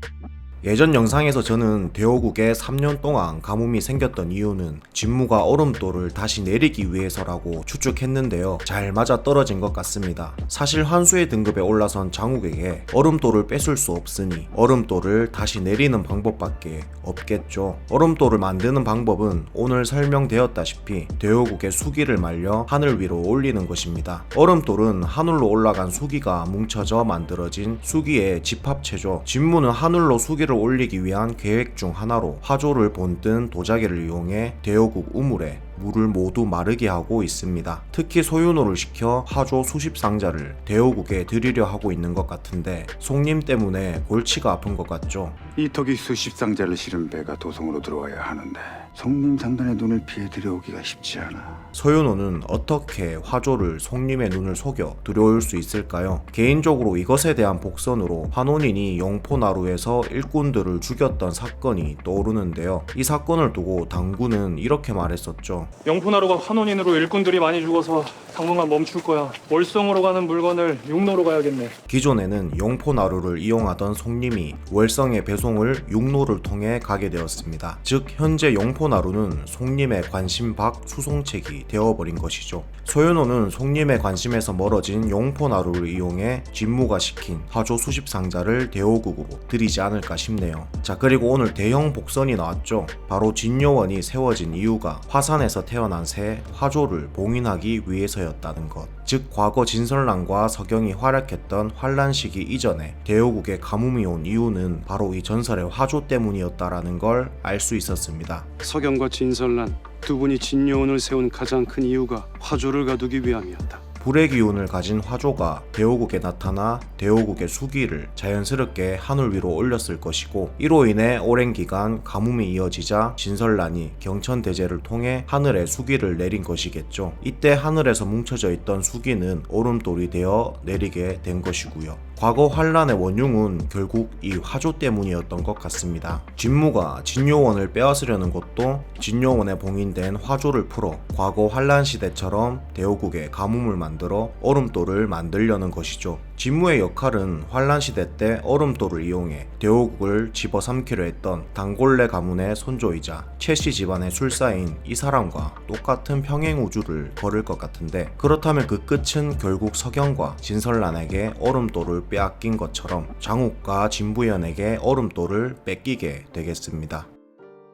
예전 영상에서 저는 대호국에 3년 동안 가뭄이 생겼던 이유는 진무가 얼음돌을 다시 내리기 위해서라고 추측했는데요. 잘 맞아 떨어진 것 같습니다. 사실 환수의 등급에 올라선 장욱에게 얼음돌을 뺏을 수 없으니 얼음돌을 다시 내리는 방법밖에 없겠죠. 얼음돌을 만드는 방법은 오늘 설명되었다시피 대호국의 수기를 말려 하늘 위로 올리는 것입니다. 얼음돌은 하늘로 올라간 수기가 뭉쳐져 만들어진 수기의 집합체죠. 진무는 하늘로 수기를 올리기 위한 계획 중 하나로 화조를 본뜬 도자기를 이용해 대호국 우물에 물을 모두 마르게 하고 있습니다. 특히 소윤호를 시켜 화조 수십 상자를 대호국에 드리려 하고 있는 것 같은데 송님 때문에 골치가 아픈 것 같죠. 이 턱이 수십 상자를 실은 배가 도성으로 들어와야 하는데 성님 상단의 눈을 피해 들여오기가 쉽지 않아. 소윤호는 어떻게 화조를 송림의 눈을 속여 들여올 수 있을까요? 개인적으로 이것에 대한 복선으로 환원인이 영포나루에서 일꾼들을 죽였던 사건이 떠오르는데요. 이 사건을 두고 당군은 이렇게 말했었죠. 영포나루가 환원인으로 일꾼들이 많이 죽어서 당분간 멈출 거야. 월성으로 가는 물건을 육로로 가야겠네. 기존에는 용포나루를 이용하던 송림이 월성의 배송을 육로를 통해 가게 되었습니다. 즉 현재 용포 나루는 송림의 관심 밖 수송책이 되어버린 것이죠. 소연호는 송림의 관심에서 멀어진 용포나루를 이용해 진무가 시킨 화조 수십 상자를 대호국으로 들이지 않을까 싶네요. 자 그리고 오늘 대형 복선이 나왔죠. 바로 진요원이 세워진 이유가 화산에서 태어난 새 화조를 봉인하기 위해서였다는 것. 즉 과거 진설랑과 서경이 활약했던 환란 시기 이전에 대호국에 가뭄이 온 이유는 바로 이 전설의 화조 때문이었다라는 걸 알 수 있었습니다. 서경과 진설란 두 분이 진요원을 세운 가장 큰 이유가 화조를 가두기 위함이었다. 불의 기운을 가진 화조가 대호국에 나타나 대호국의 수기를 자연스럽게 하늘 위로 올렸을 것이고 이로 인해 오랜 기간 가뭄이 이어지자 진설란이 경천대제를 통해 하늘에 수기를 내린 것이겠죠. 이때 하늘에서 뭉쳐져 있던 수기는 얼음돌이 되어 내리게 된 것이고요. 과거 환란의 원흉은 결국 이 화조 때문이었던 것 같습니다. 진무가 진요원을 빼앗으려는 것도 진요원에 봉인된 화조를 풀어 과거 환란 시대처럼 대호국에 가뭄을 만들어 얼음돌을 만들려는 것이죠. 진무의 역할은 환란 시대 때 얼음돌을 이용해 대호국을 집어삼키려 했던 단골레 가문의 손조이자 최씨 집안의 술사인 이 사람과 똑같은 평행 우주를 걸을 것 같은데 그렇다면 그 끝은 결국 서경과 진설란에게 얼음돌을 빼앗긴 것처럼 장욱과 진부연에게 얼음돌을 뺏기게 되겠습니다.